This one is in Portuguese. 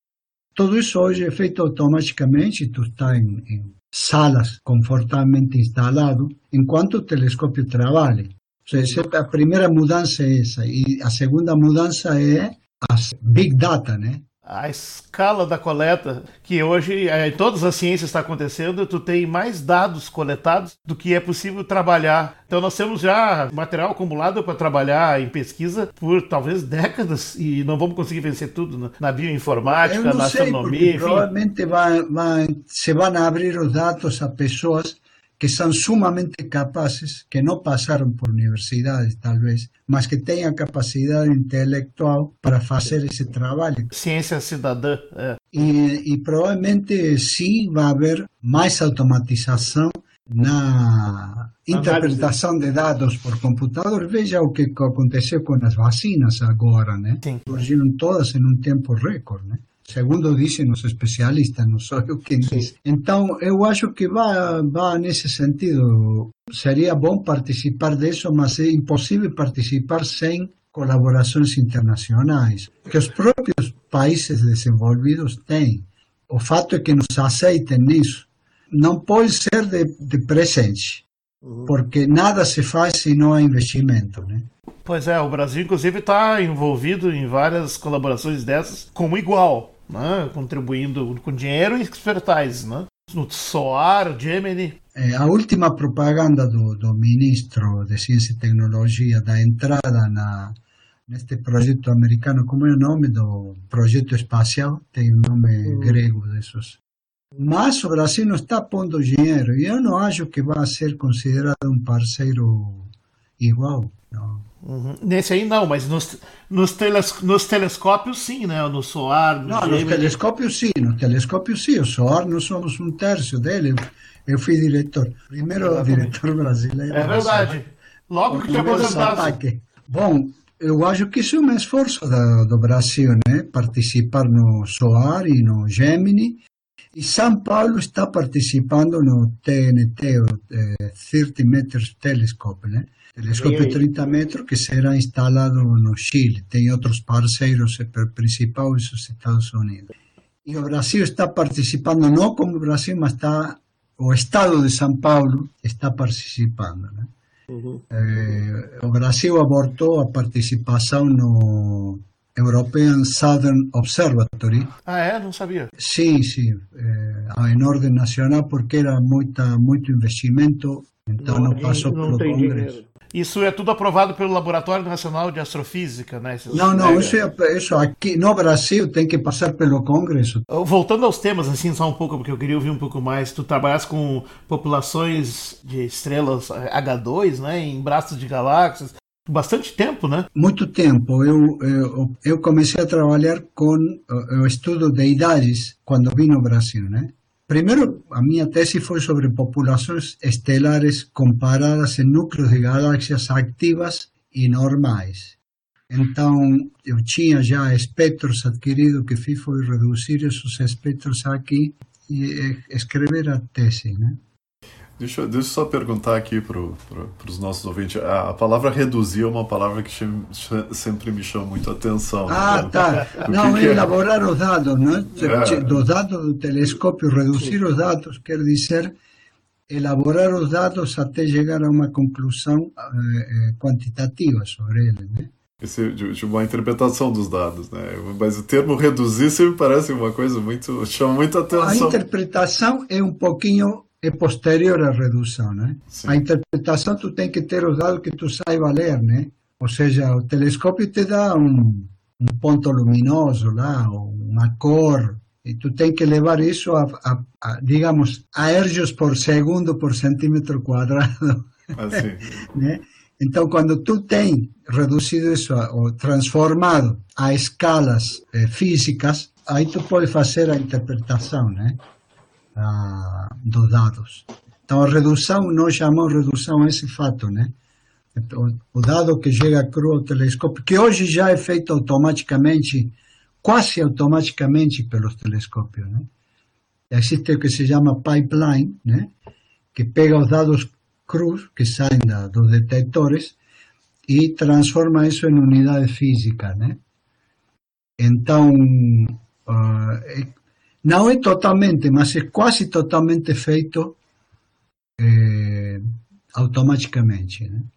Tudo isso hoje é feito automaticamente, tu está em, em salas confortavelmente instalado, enquanto o telescópio trabalha. Ou seja, a primeira mudança é essa. E a segunda mudança é as big data, né? A escala da coleta, que hoje é, todas as ciências está acontecendo, tu tem mais dados coletados do que é possível trabalhar. Então nós temos já material acumulado para trabalhar em pesquisa por talvez décadas e não vamos conseguir vencer tudo né? na bioinformática, na sei, astronomia. Provavelmente vai, vai, se vão abrir os dados a pessoas que são sumamente capazes, que não passaram por universidades, talvez, mas que a capacidade intelectual para fazer esse trabalho. Ciência cidadã. É. E, e provavelmente sim vai haver mais automatização na interpretação de dados por computador. Veja o que aconteceu com as vacinas agora, né? Sim. Surgiram todas em um tempo recorde, né? Segundo dizem os especialistas, não sou eu quem diz. Então, eu acho que vai, vai nesse sentido. Seria bom participar disso, mas é impossível participar sem colaborações internacionais, que os próprios países desenvolvidos têm. O fato é que nos aceitem nisso. Não pode ser de, de presente, uhum. porque nada se faz se não há investimento, né? Pois é, o Brasil, inclusive, está envolvido em várias colaborações dessas como igual né? contribuindo com dinheiro e expertise, né? no SOAR, Gemini. É, a última propaganda do, do ministro de Ciência e Tecnologia da entrada na, neste projeto americano, como é o nome do projeto espacial? Tem um nome hum. grego desses. Mas o Brasil não está pondo dinheiro e eu não acho que vai ser considerado um parceiro igual. Não. Uhum. Nesse aí não, mas nos, nos, teles, nos telescópios sim, né? No SOAR. No não, nos telescópios sim, no telescópios sim. O SOAR nós somos um terço dele. Eu fui diretor, primeiro diretor brasileiro. É verdade. Logo que te aposentasse. Bom, eu acho que isso é um esforço do, do Brasil, né? Participar no SOAR e no Gemini. E São Paulo está participando no TNT, o eh, 30 Meters Telescope, né? Telescópio 30 metros que será instalado no Chile. Tem outros parceiros, o principal os Estados Unidos. E o Brasil está participando, não como Brasil, mas está, o Estado de São Paulo está participando. Né? Uhum. É, o Brasil abortou a participação no European Southern Observatory. Ah, é? Não sabia. Sim, sim. É, em ordem nacional, porque era muita, muito investimento, então não, não passou não pelo Congresso. Dinheiro. Isso é tudo aprovado pelo Laboratório Nacional de Astrofísica, né? Esses não, não, isso, é, isso aqui no Brasil tem que passar pelo Congresso. Voltando aos temas, assim, só um pouco, porque eu queria ouvir um pouco mais. Tu trabalhas com populações de estrelas H2, né? Em braços de galáxias. Bastante tempo, né? Muito tempo. Eu, eu, eu comecei a trabalhar com o estudo de idades quando vim no Brasil, né? Primeiro, a minha tese foi sobre populações estelares comparadas em núcleos de galáxias ativas e normais. Então, eu tinha já espectros adquiridos, que fiz foi reduzir esses espectros aqui e escrever a tese, né? Deixa, deixa eu só perguntar aqui para pro, os nossos ouvintes. A, a, palavra reduzir é uma palavra que chama, sempre me chama muito a atenção. Ah, né? tá. O Não, que é elaborar os dados, né? É. Dos dados do telescópio, reduzir os dados quer dizer elaborar os dados até chegar a uma conclusão eh, quantitativa sobre eles, né? Esse, de, de, uma interpretação dos dados, né? Mas o termo reduzir sempre parece uma coisa muito chama muita atenção. A interpretação é um pouquinho é posterior à redução, né? Sim. A interpretação tu tem que ter os dados que tu saiba ler, né? Ou seja, o telescópio te dá um, um ponto luminoso lá, uma cor, e tu tem que levar isso a, a, a digamos, por segundo por centímetro quadrado. Assim. né? Então, quando tu tem reduzido isso ou transformado a escalas eh, físicas, aí tu pode fazer a interpretação, né? Ah, dos dados. Então, a redução, nós chamamos redução a esse fato, né? O dado que chega cru ao telescópio, que hoje já é feito automaticamente, quase automaticamente pelos telescópios, né? Existe o que se chama pipeline, né? Que pega os dados cruz que saem da, dos detectores e transforma isso em unidade física, né? Então, uh, não é totalmente, mas é quase totalmente feito é, automaticamente, né?